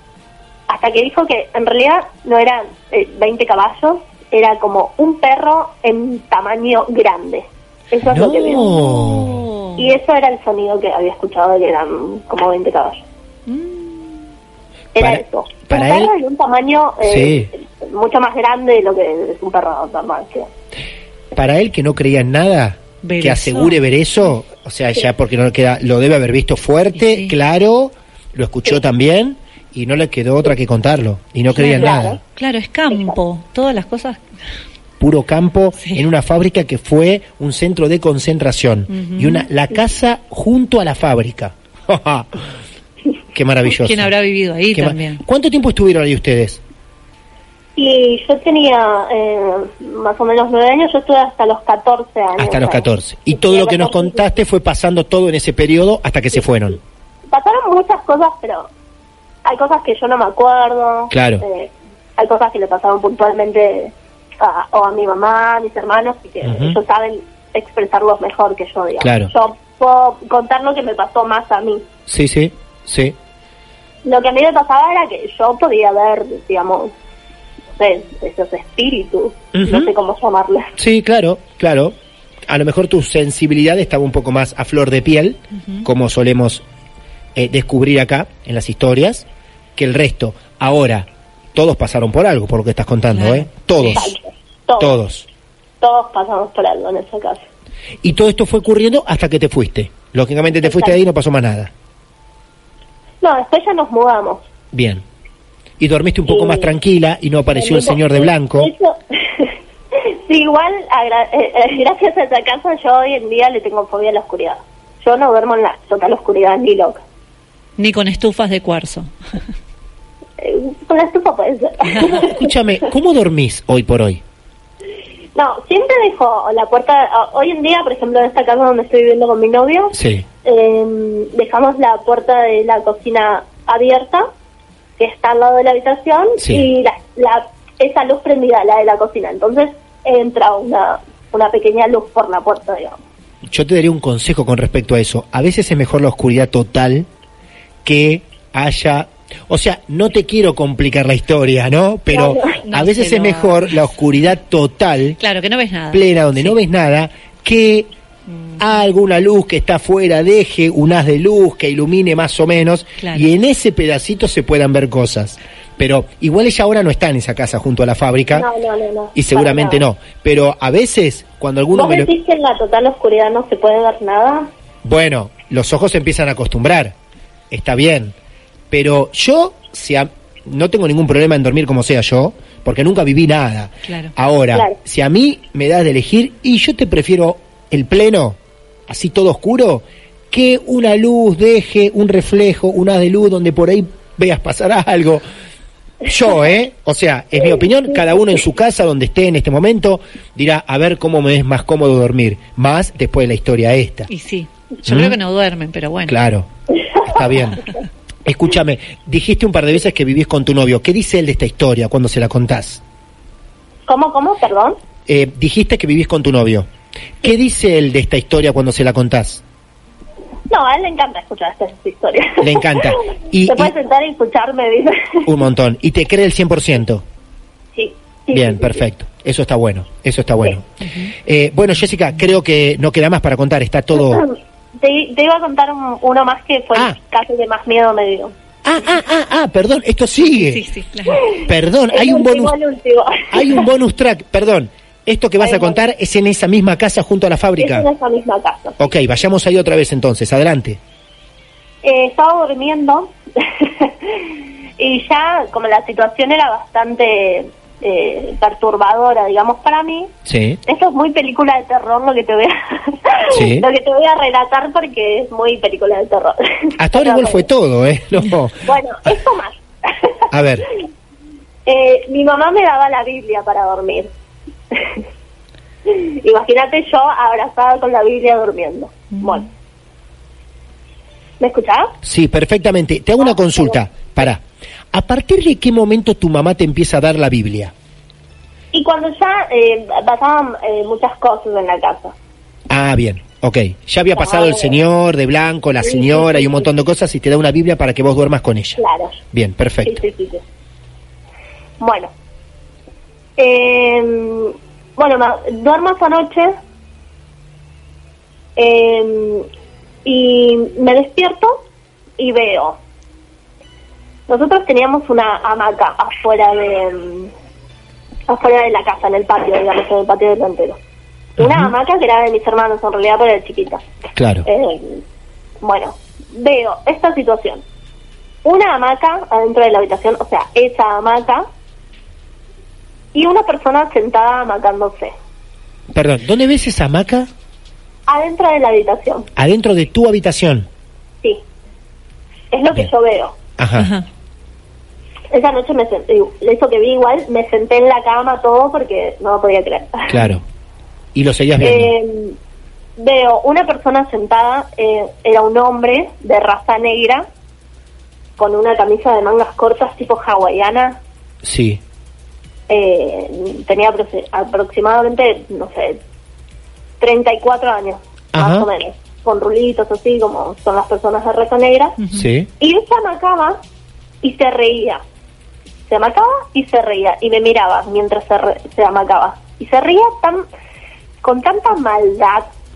Hasta que dijo que en realidad no eran eh, 20 caballos, era como un perro en tamaño grande. Eso es lo que vio. No. Y eso era el sonido que había escuchado de que eran como 20 caballos. Era Para- eso. para un perro él- de un tamaño eh, mucho más grande de lo que es un perro normal. creo. Para él que no creía en nada, Ver que eso. asegure ver eso, o sea, ya porque no le queda, lo debe haber visto fuerte, Y sí. claro, lo escuchó también y no le quedó otra que contarlo y no creía en Claro. nada. Claro, es campo. Todas las cosas. Puro campo Sí. en una fábrica que fue un centro de concentración y una la casa junto a la fábrica. Qué maravilloso. ¿Quién habrá vivido ahí Qué ma- también? ¿Cuánto tiempo estuvieron ahí ustedes? Y yo tenía eh, más o menos nueve años, yo estuve hasta los 14 años. Hasta los ahí. 14. Y todo lo que nos contaste fue pasando todo en ese periodo hasta que se fueron. Pasaron muchas cosas, pero hay cosas que yo no me acuerdo. Claro. Eh, hay cosas que le pasaron puntualmente a, o a mi mamá, a mis hermanos, y que Ujú. ellos saben expresarlos mejor que yo, digamos. Claro. Yo puedo contar lo que me pasó más a mí. Sí, sí, sí. Lo que a mí me pasaba era que yo podía ver, digamos, no sé, esos espíritus, no Ujú. sé cómo llamarles. Sí, claro, claro. A lo mejor tu sensibilidad estaba un poco más a flor de piel, como solemos eh, descubrir acá en las historias, que el resto. Ahora, todos pasaron por algo, por lo que estás contando, ¿eh? Todos, Todos, todos, todos. pasamos por algo en esa casa. Y todo esto fue ocurriendo hasta que te fuiste. Lógicamente te fuiste de ahí y no pasó más nada. No, después ya nos mudamos. Bien. Y dormiste un poco más tranquila y no apareció el señor de blanco. Eso- sí, igual, agra- eh, eh, gracias a esa casa, yo hoy en día le tengo fobia a la oscuridad. Yo no duermo en la total oscuridad ni loca. Ni con estufas de cuarzo. Eh, Con la estufa puede ser. Escúchame, ¿cómo dormís hoy por hoy? no, siempre dejo la puerta. ah, Hoy en día, por ejemplo, en esta casa donde estoy viviendo con mi novio, Sí. eh, dejamos la puerta de la cocina abierta, que está al lado de la habitación, Sí. y la, la- esa luz prendida, la de la cocina. Entonces entra una, una pequeña luz por la puerta, digamos. Yo te daría un consejo con respecto a eso. A veces es mejor la oscuridad total que haya... O sea, no te quiero complicar la historia, ¿no? Pero Claro. No, a es veces que es no. mejor la oscuridad total, Claro, que no ves nada. plena, donde no ves nada, que Mm. alguna luz que está afuera deje un haz de luz que ilumine más o menos Claro. y en ese pedacito se puedan ver cosas. Pero igual ella ahora no está en esa casa junto a la fábrica No, no, no, no. y seguramente Para no. Pero a veces cuando alguno ¿Vos me lo- decís que en la total oscuridad no se puede ver nada? Bueno, los ojos se empiezan a acostumbrar. Está bien. Pero yo, si a- no tengo ningún problema en dormir como sea yo, porque nunca viví nada. Claro. Ahora, Claro. si a mí me das de elegir, y yo te prefiero el pleno, así todo oscuro, que una luz deje un reflejo, una de luz donde por ahí veas pasar algo. Yo, ¿eh? O sea, es mi opinión, cada uno en su casa, donde esté en este momento, dirá, a ver cómo me es más cómodo dormir, más después de la historia esta. Y sí. Yo ¿Mm? creo que no duermen, pero bueno. Claro, está bien. Escúchame, dijiste un par de veces que vivís con tu novio. ¿Qué dice él de esta historia cuando se la contás? ¿Cómo, cómo? Perdón. Eh, dijiste que vivís con tu novio. ¿Qué dice él de esta historia cuando se la contás? No, a él le encanta escuchar estas historias. Le encanta. Y- se puede y- sentar y escucharme, dice. Un montón. ¿Y te cree el 100%? sí, sí, sí, Bien, sí. perfecto. Eso está bueno. Eso está bueno. Eh, bueno, Jessica, creo que no queda más para contar. Está todo. Te, te iba a contar un- uno más que fue Ah. casi de más miedo me dio. Ah, ah, ah, ah, perdón, esto Sí, sigue. sí, claro. Perdón, hay El un último, bonus. el último. Hay un bonus track, perdón. Esto que vas Hay a un bonus. contar es en esa misma casa junto a la fábrica. Es en esa misma casa. Ok, vayamos ahí otra vez entonces, adelante. Eh, estaba durmiendo y ya como la situación era bastante eh, perturbadora, digamos, para mí, Sí. Esto es muy película de terror lo que te voy a, Sí. lo que te voy a relatar porque es muy película de terror. Hasta ahora Pero igual fue bueno. todo, ¿eh? No. Bueno, esto más. A ver, Eh, mi mamá me daba la Biblia para dormir. Imagínate yo abrazada con la Biblia durmiendo. Mm. Bueno. ¿Me escuchás? sí, perfectamente. Te hago una consulta. Pará. ¿A partir de qué momento tu mamá te empieza a dar la Biblia? Y cuando ya eh, pasaban eh, muchas cosas en la casa. Ah, bien. Ok. Ya había pasado Ah. el señor de blanco, la señora y un montón de cosas y te da una Biblia para que vos duermas con ella. Claro. Bien, Sí, perfecto. sí, sí, sí. Bueno. Eh, bueno, ma- duermo esa noche eh, y me despierto y veo. Nosotros teníamos una hamaca afuera de mm, afuera de la casa, en el patio, digamos, en el patio delantero. Una hamaca que era de mis hermanos, en realidad, pero era chiquita. Claro. Eh, bueno, veo esta situación. Una hamaca adentro de la habitación, o sea, esa hamaca, y una persona sentada hamacándose. Perdón, ¿dónde ves esa hamaca? Adentro de la habitación, Adentro de tu habitación. sí. Es lo que Bien. yo veo. Ajá. Esa noche me senté, eso que vi igual, me senté en la cama todo porque no lo podía creer. Claro. Y lo seguías viendo. Eh, veo una persona sentada, eh, era un hombre de raza negra, con una camisa de mangas cortas tipo hawaiana, sí. eh, tenía aproxi- aproximadamente, no sé, 34 años, Ajá. más o menos, con rulitos así como son las personas de raza negra, Sí. y él se amacaba y se reía, se amacaba y se reía, y me miraba mientras se, re- se amacaba, y se reía tan con tanta maldad